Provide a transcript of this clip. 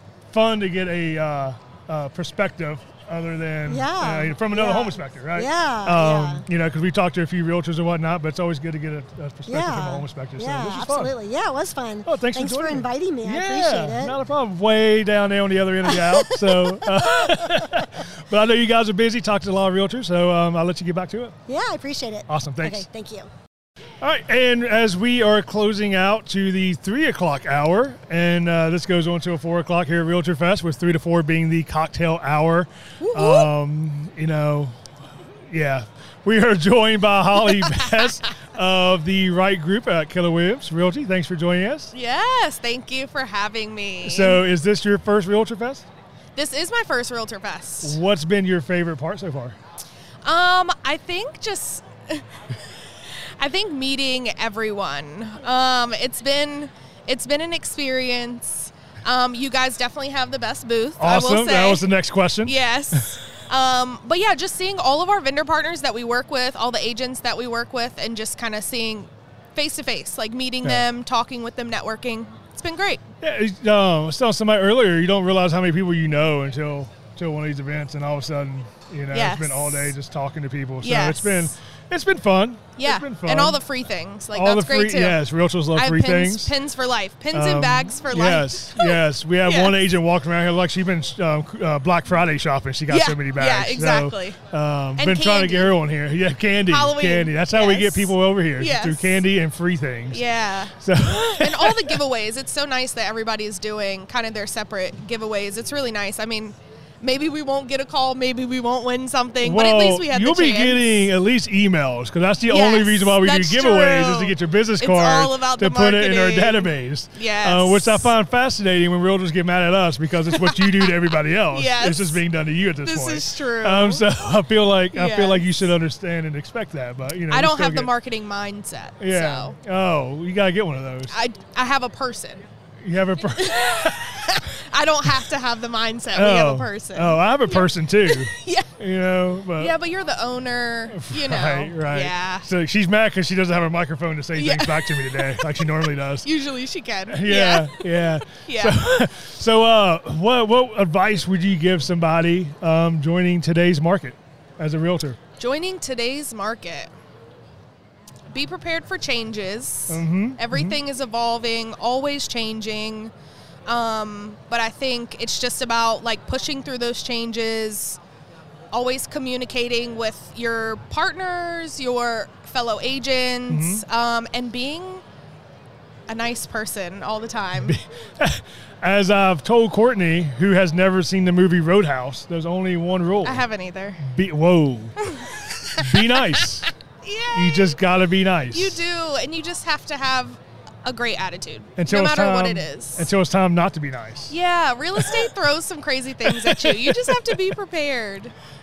fun to get a uh, uh, perspective other than Yeah. you know, from another Yeah. home inspector, right? Yeah, Um, yeah. You know, because we talked to a few realtors and whatnot, but it's always good to get a, a perspective from a home inspector. So yeah, this is fun. absolutely. Yeah, it was fun. Oh, thanks, thanks for, joining inviting me. Yeah, I appreciate it. not a problem. Way down there on the other end of the aisle. So, uh, but I know you guys are busy. Talked to a lot of realtors, so um, I'll let you get back to it. yeah, I appreciate it. Awesome, thanks. Okay, thank you. All right, and as we are closing out to the three o'clock hour, and uh, this goes on till four o'clock here at Realtor Fest, with three to four being the cocktail hour. Um, you know, yeah, we are joined by Holly Best of the Right Group at Keller Williams Realty. Thanks for joining us. Yes, thank you for having me. So, is this your first Realtor Fest? this is my first Realtor Fest. What's been your favorite part so far? Um, I think just I think meeting everyone. Um, it's been it's been an experience. Um, you guys definitely have the best booth. I will Awesome. say. That was the next question. Yes. um, but yeah, just seeing all of our vendor partners that we work with, all the agents that we work with, and just kind of seeing face to face, like meeting Yeah. them, talking with them, networking. It's been great. Yeah, it's- um, I was telling somebody earlier, you don't realize how many people you know until until one of these events, and all of a sudden, you know, it's been all day Yes. just talking to people. So it's Yes. been it's been fun. Yeah, it's been fun. and all the free things. Like All that's the free, great too. Yes, realtors love I have free pins, things. pins for life, pins Um, and bags for Yes, yes. We have Yes. one agent walking around here like she's been um, uh, Black Friday shopping. She got Yeah, so many yeah, bags. So, exactly. um, And been trying to candy. get her on here. Yeah, candy, Halloween, candy. That's how we get yes. people over here Yes. through candy and free things. life. Yeah. So and all the giveaways. It's so nice that everybody is doing kind of their separate giveaways. It's really nice. I mean, maybe we won't get a call, maybe we won't win something, but at least we had you'll the be chance. getting at least emails because that's the only Yes, reason why we do that's giveaways is to true. get your business It's card all about to the put it in our marketing. database. Yes. Uh, which I find fascinating when realtors get mad at us because it's what you do to everybody else. Yes. It's just being done to you at this, This point. is true. Um, so I feel like I feel like you Yes. should understand and expect that, but you know I we don't still have the get- marketing mindset. Yeah. So Oh, you gotta get one of those. I, I have a person. You have a. Per- I don't have to have the mindset. oh. We have a person. Oh, I have a person too. Yeah. You know, but Yeah, but you're the owner, you know. Right, right. Yeah. So she's mad because she doesn't have her microphone to say Yeah. things back to me today, like she normally does. Usually she can. Yeah, yeah. Yeah. So, uh, what what advice would you give somebody um, joining today's market as a realtor? Joining today's market. Be prepared for changes. Mm-hmm, Everything is evolving, always changing. Um, but I think it's just about like pushing through those changes, always communicating with your partners, your fellow agents, Mm-hmm. um, and being a nice person all the time. As I've told Courtney, who has never seen the movie Roadhouse, there's only one rule: I haven't either. be whoa, be nice. Yeah. You just gotta be nice. You do, and you just have to have a great attitude, Until no it's matter what time- it is. Until it's time not to be nice. yeah, real estate throws some crazy things at you. You just have to be prepared.